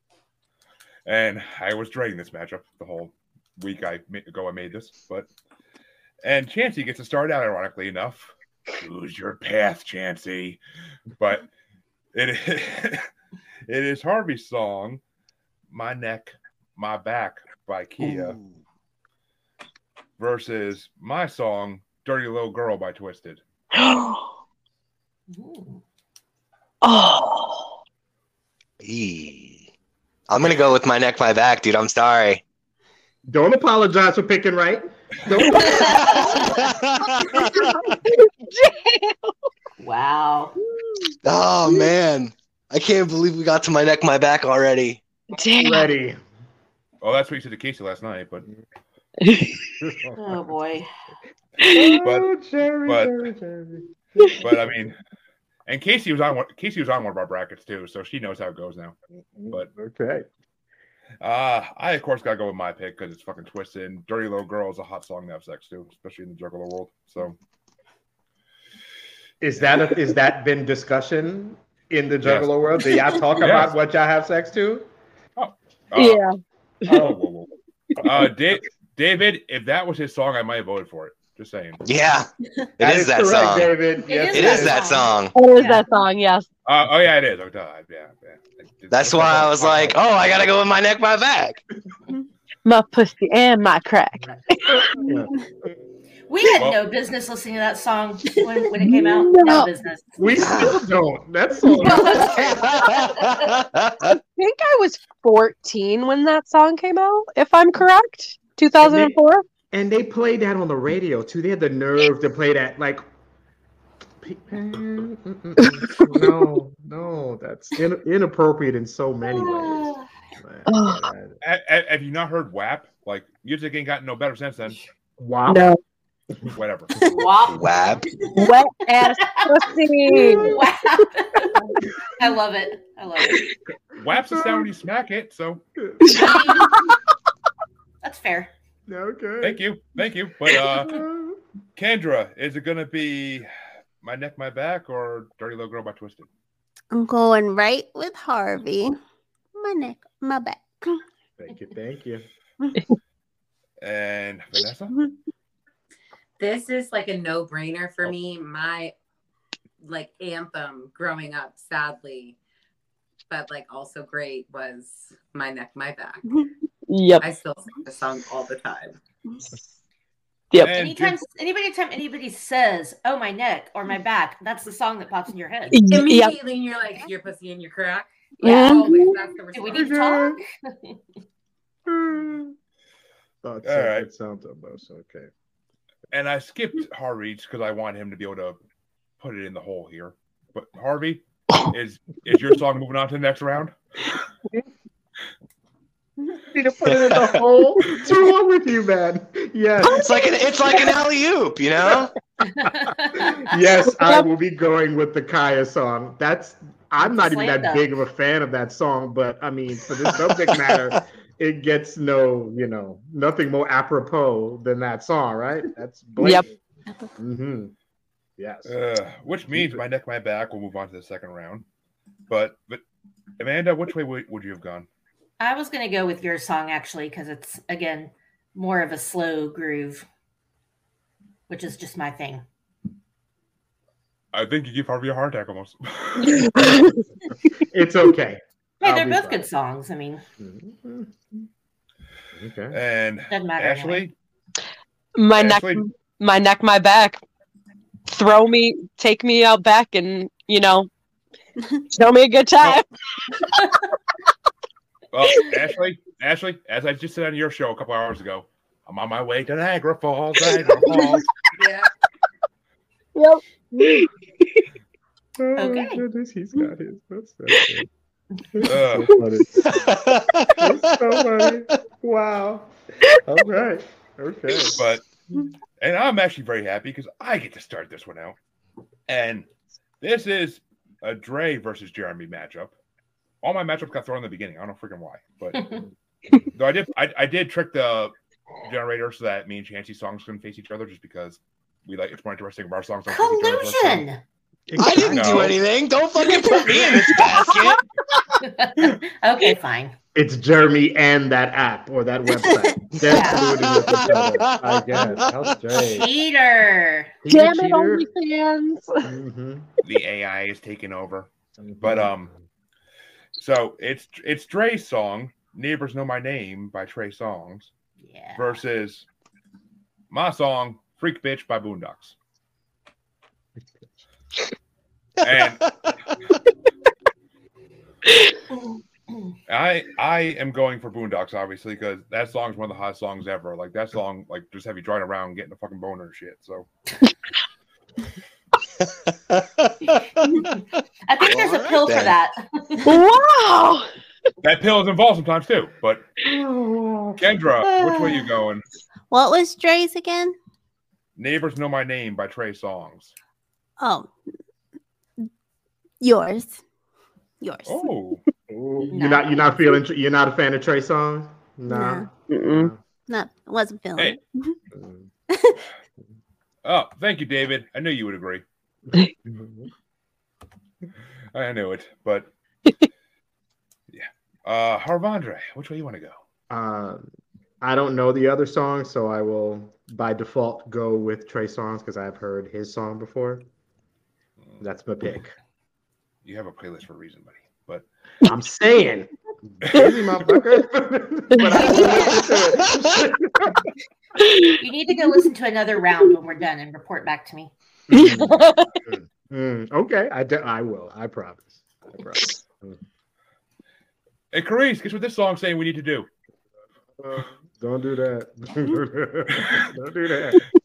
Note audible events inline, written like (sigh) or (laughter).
And I was dreading this matchup the whole week I ma- ago I made this, but and Chansey gets to start out ironically enough. Choose your path, Chansey. But it is, (laughs) it is Harvey's song, "My Neck, My Back" by Kia versus my song, "Dirty Little Girl" by Twisted. Ooh. (gasps) Oh. (laughs) Eee. I'm gonna go with my neck, my back, dude. I'm sorry. Don't apologize for picking right. Don't. Wow. oh man, I can't believe we got to my neck, my back already. Damn. ready. (laughs) Well, that's what you said to Casey last night, but Oh boy. But- oh, Jerry, but- Jerry, Jerry. but I mean, and Casey was on one. Casey was on one of our brackets too, so she knows how it goes now. But Okay. uh I of course gotta go with my pick because it's fucking twisted. And "Dirty Little Girl" is a hot song to have sex to, especially in the juggalo world. So (laughs) Is that a, is that been discussion in the Yes. Juggalo world? Do y'all talk Yes. about what y'all have sex to? uh, Yeah. oh, whoa, whoa. Uh, Da- David, if that was his song, I might have voted for it. Just saying. Yeah, it is that correct, song. David. is It is that song. What is Yeah. that song? Yes. Uh, oh yeah, it is. Oh, duh, yeah, yeah. That's why I was like, oh, I gotta go with my neck, my back. My pussy and my crack. We had Well- no business listening to that song when, when it came out. No, No. business. We still don't. That's all. I think I was 14 when that song came out, if I'm correct. 2004? and they played that on the radio too. They had the nerve to play that like Pe- (laughs) mm, mm, mm, mm. no, no, that's in- inappropriate in so many ways. Ugh. Man. A- a- have you not heard WAP? Like music ain't gotten no better since (laughs) then. Wow. (laughs) No. Whatever. Wop. Wab. Wet ass pussy. (laughs) Wow. I love it. I love it. WAP's the sound when you smack it. So That's fair. Okay. thank you, thank you. But uh Kendra, is it gonna be my neck, my back, or Dirty Little Girl by Twisted? I'm going right with Harvey. My neck, my back. Thank you. Thank you. And (laughs) Vanessa, This is like a no brainer Oh. for me. My like anthem growing up, sadly, but like also great was My Neck, My Back. Yep. I still sing the song all the time. Yep. And Anytime, Jim- anybody, anytime anybody says, "Oh my neck" or "my back," that's the song that pops in your head. Yep. Immediately, you're like, your pussy and your crack. Yeah. Mm-hmm. always, that's the Do we response. need to talk? Thoughts All right. It sounds almost okay. Uh, and I skipped Harvey's because I want him to be able to put it in the hole here. But Harvey, is is your song moving on to the next round? Need to put it in the hole. (laughs) What's wrong with you, man? Oh, Yes. It's like an it's like an alley oop, you know? Yes, I will be going with the Kaya song. That's I'm not even Slam that dunk. big of a fan of that song, but I mean, for this subject matter, it gets no, you know, nothing more apropos than that song, right? That's blatant. Mm-hmm. Yes. Uh, which means my neck, my back. We'll move on to the second round. But but Amanda, which way would, would you have gone? I was gonna go with your song actually because it's again more of a slow groove, which is just my thing. (laughs) I think you give Harvey a heart attack almost. (laughs) It's okay. (laughs) Hey, I'll they're be both fine. good songs. I mean, Mm-hmm. Mhm. Okay. and doesn't matter. anyway. Ashley, (laughs) My neck, Ashley? my neck, my back. Throw me, take me out back, and (laughs) you know, show me a good time. well, Ashley, Ashley, as I just said on your show a couple hours ago, I'm on my way to Niagara Falls. Niagara (laughs) Falls. Yeah. Yep. Oh, Okay. goodness, he's got his. That's, that's it. Uh, So funny. That's so funny. Wow. All right. Okay. but and I'm actually very happy because I get to start this one out. And this is a Dre versus Jeremy matchup. All my matchups got thrown in the beginning. I don't know freaking why, (laughs) but though I did I, I did trick the generator so that me and Chancey's songs couldn't face each other just because we like it's more interesting if our songs don't face each other. so- Collusion. I didn't do No. anything. Don't fucking put me (laughs) in this basket. (laughs) (laughs) okay, fine. It's Jeremy and that app or that website. They're Yeah. colluding with each other. I guess. How strange. Cheater. Damn (laughs) it, OnlyFans. Mhm. The AI is taking over. But, um, So it's it's Dre's song, Neighbors Know My Name by Trey Songs, Yeah. versus my song, Freak Bitch by Boondocks. And I I am going for Boondocks, obviously, because that song's one of the hottest songs ever. Like that song, like just have you driving around getting a fucking boner and shit. So I think there's All a right pill for then. that. Wow. that pill is involved sometimes too. But Kendra, which way (sighs) you going? (laughs) What was Dre's again? Neighbors Know My Name by Trey Songs. Oh, yours. Yours. Oh, You're not. You're not feeling. You're not a fan of Trey Song. Nah. Mm-mm. Not wasn't Mm-hmm. feeling Hey. it. oh, thank you, David. I knew you would agree. Mm-hmm. I knew it, but yeah. Uh Harvandre, which way you want to go? Uh, I don't know the other song, so I will by default go with Trey Songs because I've heard his song before. That's my pick. You have a playlist for a reason, buddy. But I'm saying. Busy motherfucker. but I (laughs) will listen to it. You need to go listen to another round when we're done and report back to me. Mm, okay, I, de- I will. I promise. I promise. hey Carice, guess what this song's saying we need to do? Uh, don't do that. don't do that.